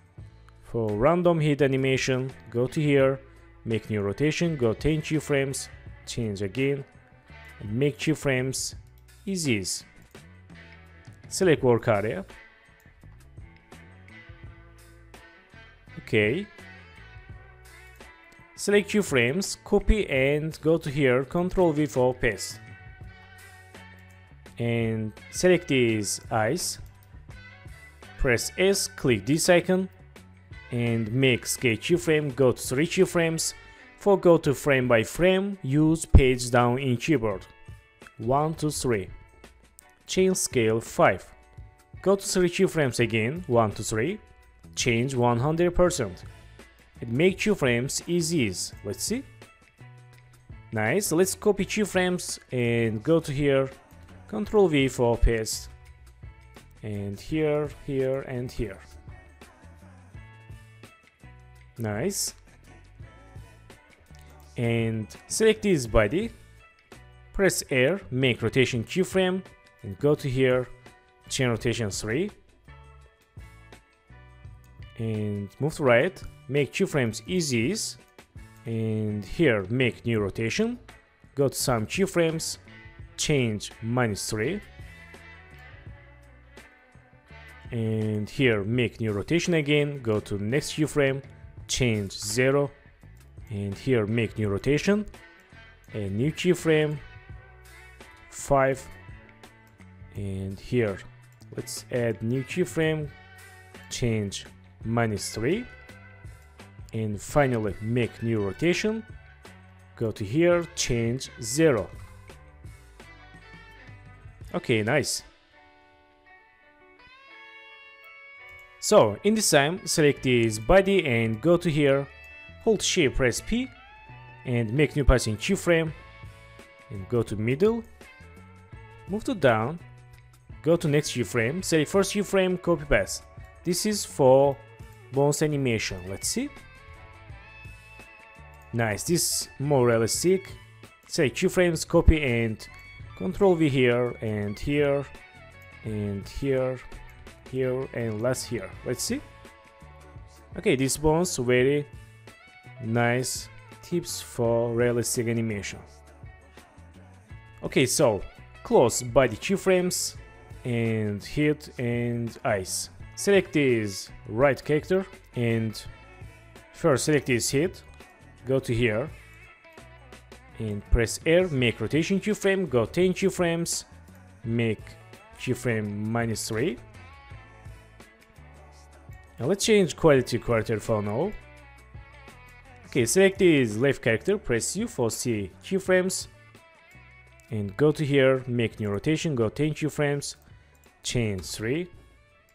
For random hit animation, go to here, make new rotation, go 10 keyframes, change again, make keyframes easy. Select work area, Okay. Select keyframes, copy and go to here, Ctrl V for paste. And select these eyes. press S, click this icon, and make sketch keyframe, go to 3 keyframes. For go to frame by frame, use page down in keyboard. 1 to 3. Change scale 5. Go to 3 keyframes again, 1 to 3. Change 100%. And make keyframes easy. Let's see. Nice, let's copy keyframes and go to here. Control V for paste. And here, here, and here. Nice. And select this body. Press R, make rotation keyframe, and go to here, chain rotation 3. And move to right, make keyframes easy, and here make new rotation. Go to some keyframes, change minus 3. And here make new rotation again, go to next keyframe, change 0 and here make new rotation. A new keyframe 5 and here let's add new keyframe change minus 3 and finally make new rotation. Go to here change 0 okay nice So in this time, select this body and go to here, hold shift press P and make new path in keyframe and go to middle, move to down, go to next keyframe, select first keyframe, copy paste. This is for bones animation, let's see. Nice, this more realistic. Select keyframes, copy and control V here and here and here here and last here. Let's see. Okay this bones very nice tips for realistic animation. Okay so close body keyframes and head and eyes select this right character and first select this head go to here and press R make rotation keyframe go 10 keyframes make keyframe minus 3 now let's change quality quarter for now. Okay, select this left character, press U for C keyframes, and go to here, make new rotation, go 10 keyframes, change 3,